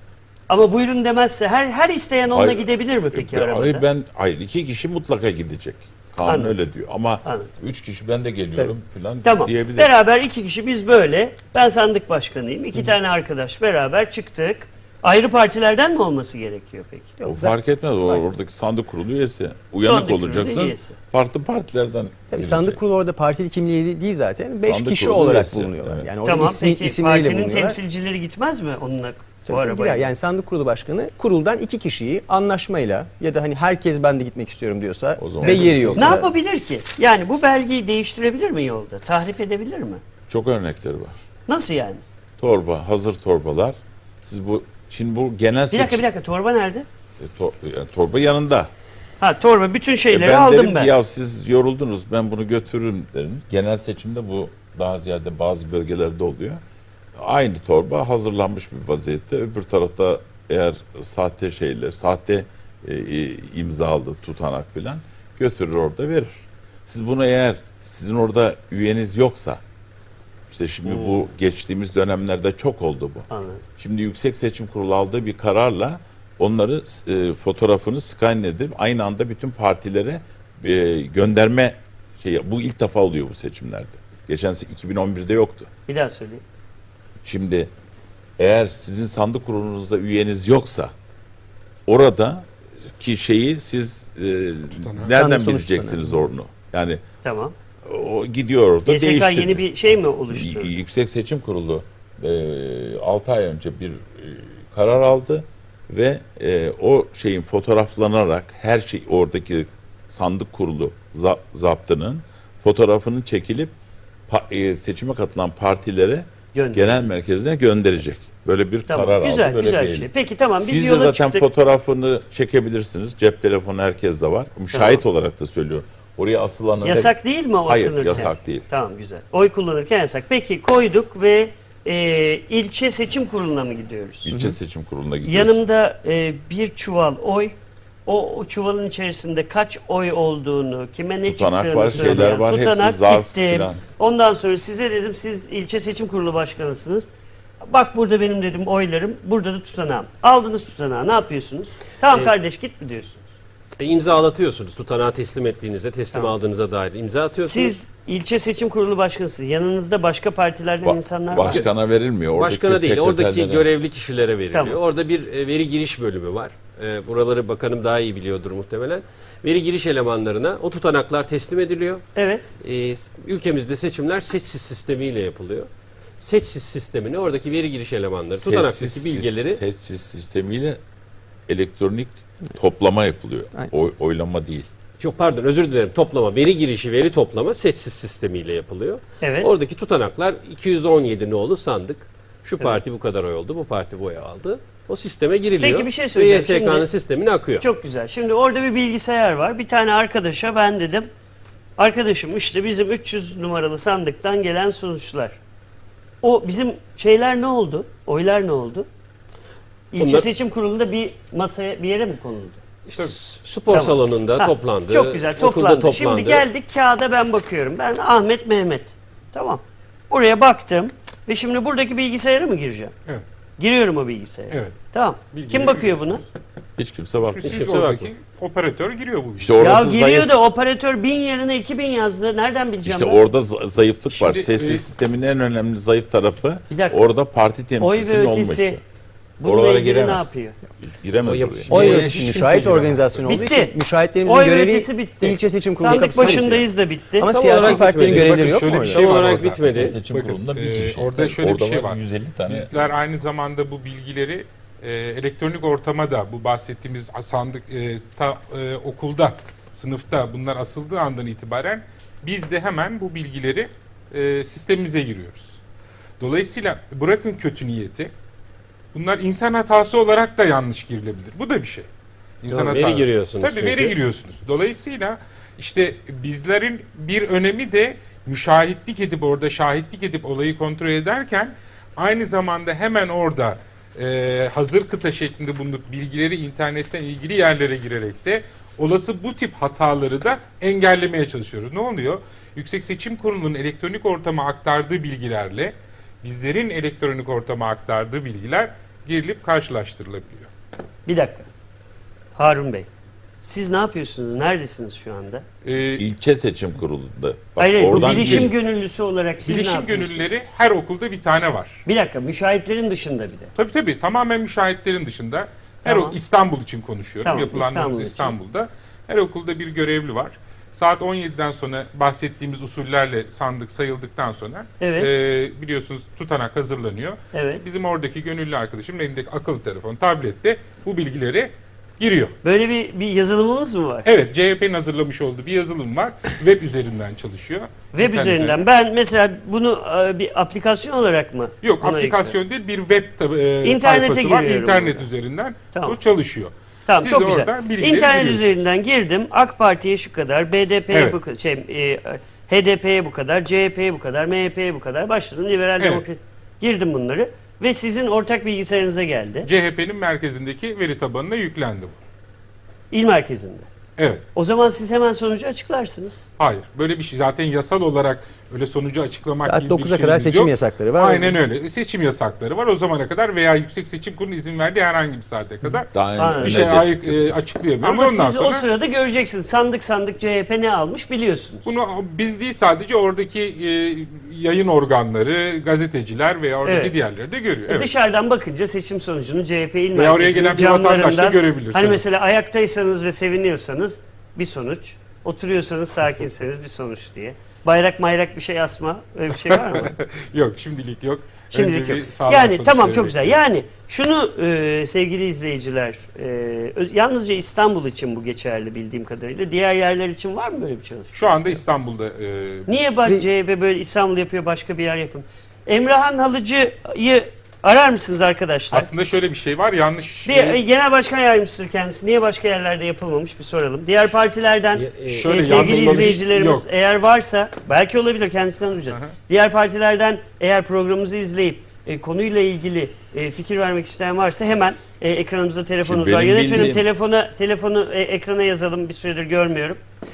Ama buyurun demezse her her isteyen onunla Hayır. gidebilir mi peki E, arabada? hayır, ben hayır iki kişi mutlaka gidecek. Kanun Anladım. öyle diyor ama Anladım. üç kişi ben de geliyorum falan Tamam. diyebilir. Beraber iki kişi biz böyle. Ben sandık başkanıyım. iki tane arkadaş beraber çıktık. Ayrı partilerden mi olması gerekiyor peki? O Yok, fark etmez. O Fark oradaki sandık kurulu üyesi. Uyanık Sandık kurulu olacaksın. üyesi. Farklı partilerden. Tabii gelecek. sandık kurulu orada partili kimliği değil zaten. 5 Sandık kişi kurulu olarak üyesi, bulunuyorlar. evet. Yani orada tamam ismi, peki isimleriyle partinin bulunuyorlar. temsilcileri gitmez mi onunla Tabii bu tabii arabaya? gider. Yani sandık kurulu başkanı kuruldan iki kişiyi anlaşmayla ya da hani herkes ben de gitmek istiyorum diyorsa O zaman- ve yeri yoksa. Ne yapabilir ki? Yani bu belgeyi değiştirebilir mi yolda? Tahrif edebilir mi? Çok örnekleri var. Nasıl yani? Torba, hazır torbalar. Siz bu şimdi bu genel Bir dakika bir dakika torba nerede? E, to- yani torba yanında. Ha torba bütün E, şeyleri ben aldım derim ben. ya siz yoruldunuz ben bunu götürürüm derim. Genel seçimde bu daha ziyade bazı bölgelerde oluyor. Aynı torba hazırlanmış bir vaziyette. Öbür tarafta eğer sahte şeyler, sahte e, e, imzalı tutanak filan götürür orada verir. Siz bunu eğer sizin orada üyeniz yoksa işte şimdi bu geçtiğimiz dönemlerde çok oldu bu. Anladım. Şimdi Yüksek Seçim Kurulu aldığı bir kararla onları e, fotoğrafını scan edip aynı anda bütün partilere e, gönderme şey bu ilk defa oluyor bu seçimlerde. Geçen se- 2011'de yoktu. Bir daha söyleyeyim. Şimdi eğer sizin sandık kurulunuzda üyeniz yoksa orada ki şeyi siz e, nereden Sandık bileceksiniz onu? Yani Tamam. O gidiyor orada YSK değiştiriyor. yeni bir şey mi oluşturdu? Y- Yüksek Seçim Kurulu e, 6 ay önce bir e, karar aldı ve e, o şeyin fotoğraflanarak her şey oradaki sandık kurulu za- zaptının fotoğrafının çekilip pa- e, seçime katılan partilere genel merkezine gönderecek. Böyle bir Tamam. karar güzel aldı. Böyle güzel bir şey. Peki tamam biz Siz de yola zaten çıktık. fotoğrafını çekebilirsiniz. Cep telefonu herkeste var. Şahit olarak da söylüyorum. Oraya asılan Yasak değil mi oy Hayır, kullanırken? yasak değil. Tamam güzel. Oy kullanırken yasak. Peki koyduk ve e, ilçe seçim kuruluna mı gidiyoruz? ilçe seçim kuruluna gidiyoruz. Yanımda e, bir çuval oy. O, o çuvalın içerisinde kaç oy olduğunu, kime ne Tutanak çıktığını var, söyleyen şeyler var, hepsi tutanak zarf gittim. filan. Ondan sonra size dedim siz ilçe seçim kurulu başkanısınız. Bak burada benim dedim oylarım, burada da tutanağım. Aldınız tutanağı ne yapıyorsunuz? Tamam Ee, kardeş git mi diyorsunuz? E, imzalatıyorsunuz. Tutanağı teslim ettiğinizde, teslim Tamam. aldığınıza dair imza atıyorsunuz. Siz ilçe seçim kurulu başkanısınız. Yanınızda başka partilerden Ba- insanlar var. Başkana verilmiyor. Oradaki Başkana değil, oradaki sekreterlere- görevli kişilere veriliyor. Tamam. Orada bir e, veri giriş bölümü var. E, buraları bakanım daha iyi biliyordur muhtemelen. Veri giriş elemanlarına o tutanaklar teslim ediliyor. Evet. E, ülkemizde seçimler seçsiz sistemiyle yapılıyor. Seçsiz sistemine oradaki veri giriş elemanları, tutanaktaki Sessiz bilgileri sessiz sistemiyle elektronik toplama yapılıyor. Oy- oylama değil. Yok pardon özür dilerim toplama veri girişi veri toplama seçsiz sistemiyle yapılıyor. Evet. Oradaki tutanaklar 217 nolu sandık. Şu parti bu kadar oy oldu, bu parti bu oy aldı. O sisteme giriliyor. Peki bir şey söyleyeceğim. Ve YSK'nın Şimdi- sistemine akıyor. Çok güzel. Şimdi orada bir bilgisayar var. Bir tane arkadaşa ben dedim. Arkadaşım işte bizim 300 numaralı sandıktan gelen sonuçlar. O bizim şeyler ne oldu? Oylar ne oldu? İlçe Onlar- seçim kurulunda bir masaya bir yere mi konuldu? İşte spor Tamam. salonunda Ha, toplandı. Çok güzel okulda toplandı. toplandı. Şimdi geldik kağıda ben bakıyorum. Ben Ahmet Mehmet. Tamam. Oraya baktım ve şimdi buradaki bilgisayara mı gireceğim? Evet. Giriyorum o bilgisayara. Evet. Tamım. Bilgileri Kim bakıyor buna? Hiç kimse bak. Çünkü Hiç siz kimse oradaki operatör giriyor bu İşte işe. Ya orası giriyor zayıf. da operatör bin yerine 2000 yazdı. Nereden bileceğim İşte ben? orada za- zayıflık var. Şimdi, Sessiz e, sistemin en önemli zayıf tarafı Bir dakika. orada parti Oy temsilcisinin ve ötesi olmayışı. Bununla Oralara ilgili ne giremez. yapıyor? Giremez oraya. Oy kimse müşahit giremez. organizasyon olduğu Bitti. için müşahitlerimizin Oy görevi ötesi bitti. ilçe seçim kurulu Sandık kapısına başındayız da bitti. Ama Tam siyasi olarak partilerin bitmedi. görevleri yok mu şöyle bir orada? şey Tam var olarak orada. bitmedi. Seçim Bakın, kurulunda bir e, kişi. orada şöyle Orada bir şey var var. 150 tane. Bizler aynı zamanda bu bilgileri e, elektronik ortama da bu bahsettiğimiz sandık e, ta, e, okulda, sınıfta bunlar asıldığı andan itibaren biz de hemen bu bilgileri e, sistemimize giriyoruz. Dolayısıyla bırakın kötü niyeti. Bunlar insan hatası olarak da yanlış girilebilir. Bu da bir şey. İnsan Doğru, veri giriyorsunuz Tabii çünkü. veri giriyorsunuz. Dolayısıyla işte bizlerin bir önemi de müşahitlik edip orada şahitlik edip olayı kontrol ederken aynı zamanda hemen orada e, hazır kıta şeklinde bulunup bilgileri internetten ilgili yerlere girerek de olası bu tip hataları da engellemeye çalışıyoruz. Ne oluyor? Yüksek Seçim Kurulu'nun elektronik ortama aktardığı bilgilerle bizlerin elektronik ortama aktardığı bilgiler girilip karşılaştırılabiliyor. Bir dakika. Harun Bey. Siz ne yapıyorsunuz? Neredesiniz şu anda? Ee, İlçe seçim kurulunda. Bak Hayır, oradan bilişim gel- gönüllüsü olarak siz ne bilişim gönüllüleri her okulda bir tane var. Bir dakika, müşahitlerin dışında bir de. Tabii tabii tamamen müşahitlerin dışında. Her Tamam. o İstanbul için konuşuyorum. Tamam, Yapılandığımız İstanbul. İstanbul'da. Her okulda bir görevli var. Saat 17'den sonra bahsettiğimiz usullerle sandık sayıldıktan sonra Evet. e, biliyorsunuz tutanak hazırlanıyor. Evet. Bizim oradaki gönüllü arkadaşım elindeki akıllı telefon, tablette bu bilgileri giriyor. Böyle bir, bir yazılımımız mı var? Evet, CHP'nin hazırlamış olduğu bir yazılım var. Web üzerinden çalışıyor. Web İnternet üzerinden. Ben mesela bunu e, bir aplikasyon olarak mı? Yok aplikasyon değil bir web e, İnternete sayfası var. İnternet burada. üzerinden Tamam. bu çalışıyor. Tamam Siz çok güzel. İnternet üzerinden girdim. AK Parti'ye şu kadar, BDP'ye Evet. bu kadar, şey, e, HDP'ye bu kadar, CHP'ye bu kadar, MHP'ye bu kadar. Başladım liberal Evet. demokrat. Girdim bunları ve sizin ortak bilgisayarınıza geldi. CHP'nin merkezindeki veri tabanına yüklendi bu. İl merkezinde. Evet. O zaman siz hemen sonucu açıklarsınız. Hayır. Böyle bir şey zaten yasal olarak öyle sonucu açıklamak Saat gibi bir 9'a kadar şeyimiz seçim yok. yasakları var. Aynen öyle. Seçim yasakları var. O zamana kadar veya Yüksek Seçim Kurulu'nun izin verdiği herhangi bir saate kadar Daha Aynen. bir şey ayık, çıkıyor. e, açıklayamıyoruz. Ama Ondan siz sonra o sırada göreceksiniz. Sandık sandık CHP ne almış biliyorsunuz. bunu biz değil sadece oradaki e, yayın organları, gazeteciler veya oradaki Evet. diğerleri de görüyor. E Evet. Dışarıdan bakınca seçim sonucunu CHP il Veya oraya gelen bir vatandaş da görebilir. Hani tabii. mesela ayaktaysanız ve seviniyorsanız bir sonuç. Oturuyorsanız sakinseniz bir sonuç diye. Bayrak mayrak bir şey asma. Öyle bir şey var mı? Yok şimdilik yok. Şimdilik Önce yok. Yani tamam çok güzel. Yani şunu e, sevgili izleyiciler, e, yalnızca İstanbul için bu geçerli bildiğim kadarıyla. Diğer yerler için var mı böyle bir çalışma? Şu anda İstanbul'da e, Niye bak CHP böyle İstanbul yapıyor başka bir yer yapın? Emrahan Halıcı'yı arar mısınız arkadaşlar? Aslında şöyle bir şey var yanlış. Bir e, genel başkan yardımcısıdır kendisi. Niye başka yerlerde yapılmamış bir soralım. Diğer partilerden Ya, e, e, Şöyle sevgili yanlış- izleyicilerimiz Yok. eğer varsa belki olabilir kendisinden duyacağız. Aha. Diğer partilerden eğer programımızı izleyip e, konuyla ilgili e, fikir vermek isteyen varsa hemen e, ekranımızda telefonumuz Şimdi var. benim Yönetmenim bildiğim- telefona telefonu e, ekrana yazalım bir süredir görmüyorum.